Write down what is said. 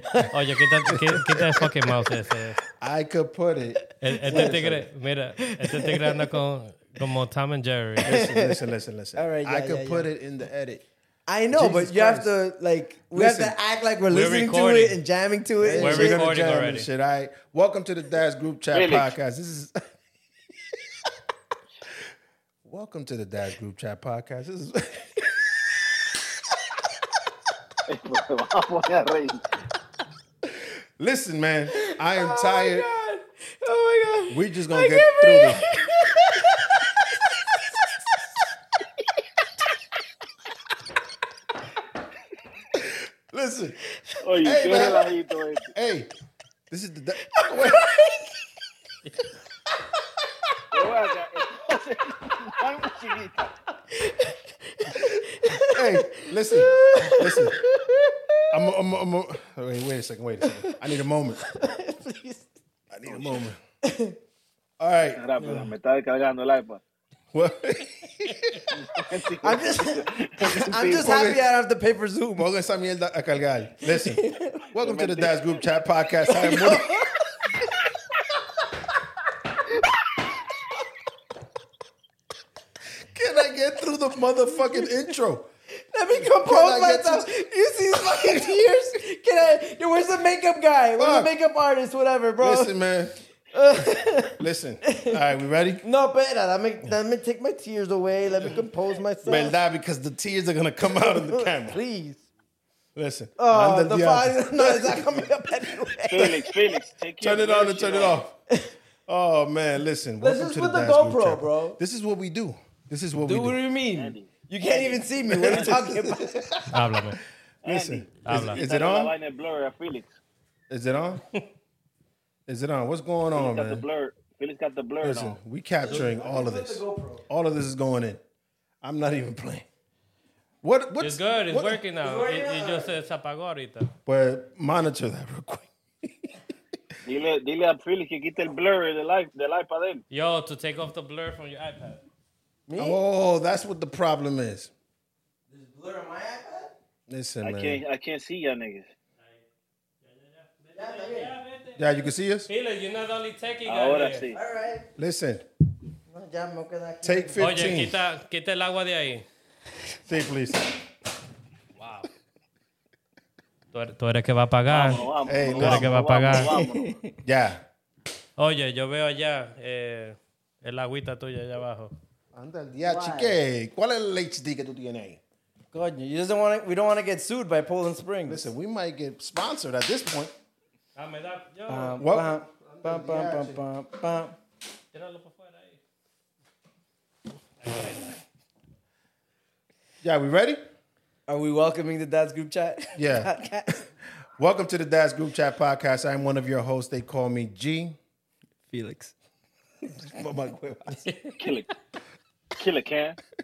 Oye, quita, qui- quita el fucking mouse ese. I could put it. El- Este tigre, mira, este tigre anda con, como Tom and Jerry. Listen, listen, listen, listen. All right, I yeah, could yeah, put it in the edit. I know, Jesus but you have to like we have Listen, to act like we're, we're listening recording. to it and jamming to it. and We're shit. gonna recording jam and already. Shit, all right. Welcome to the Dash Group Chat Really? Podcast. This is. Welcome to the Dash Group Chat Podcast. This is. Vamos a reír. Listen, man, I am tired. Oh my god. We're just gonna get through this. Listen, Oye, Hey, qué man. relajito este. hey, this is the. Da- Pero ven acá, entonces, la musiquita. hey, listen, listen. I'm, a, I'm, a, I'm a, wait, wait a second, wait a second. I need a moment. I need a moment. All right. Rápido, me está descargando el iPad. Well, I'm just I'm just happy I don't have to pay for Zoom. pongan esa mierda a cargar. Listen, welcome to the Dash Group Chat Podcast. I am one. Can I get through the motherfucking intro? Let me compose Can I get myself. to- You see his fucking tears? Can I? Yo, where's the makeup guy? Where's Fuck. the makeup artist? Whatever, bro. Listen, man. Listen. All right, we ready? No, but let me let me take my tears away. Let me compose myself. Verdad, because the tears are gonna come out of the camera. Please. Listen. Oh, Anda the diablo. fire. No, it's not coming up anyway. Felix, Felix, take Turn your it on and bullshit turn it off. Oh man, listen. Let's welcome just to put the Dash Group GoPro, Chat. bro. This is what we do. This is what Dude, we what do do. you mean? Andy. You can't even see me. What are you talking about? Háblame. Listen. Is, Habla. is Dale it La on? vaina de blur eh, a Felix. Is it on? Is it on? What's going on, Got the man? blur. Felix got the blur Listen, on. we capturing all of this. All of this is going in. I'm not even playing. What? What's It's good, it's what- working now. Y, y yo eh, se desapagó ahorita. Well, monitor that real quick. Dile, dile a Felix que quite el blur del, i- del iPad de él. Yo, to take off the blur from your iPad. Oh, that's what the problem is. Blur on my iPad? Listen, I man. can't, I can't see ya niggas. Yeah, you can see us. Felix, you're not the only techie guy Ahora here. sí. All right. Listen, No, ya me voy a quedar aquí. take Oye, 15. quita, quita el agua de ahí. Say please. Wow. Tú eres, tú eres que va a pagar. Vámonos, vámonos, Ah, Hey, vámonos, tú eres que va a pagar. vámonos, vámonos. Yeah. Oye, yo veo allá eh, el agüita tuya allá abajo. Anda el diache, ¿qué? ¿Cuál es el HD que tú tienes ahí? Coño, you doesn't want to, we don't want to get sued by Poland Springs. Listen, we might get sponsored at this point. Ah, me da. Yo, Bum, What? bum, bum, bum, bum, bum, bum. tíralo por fuera ahí. Yeah, we ready? Are we welcoming the dad's group chat? Yeah. Podcast? Welcome to the Dash Group Chat Podcast. I'm one of your hosts. They call me G. Felix. Kill it. Kill it, can.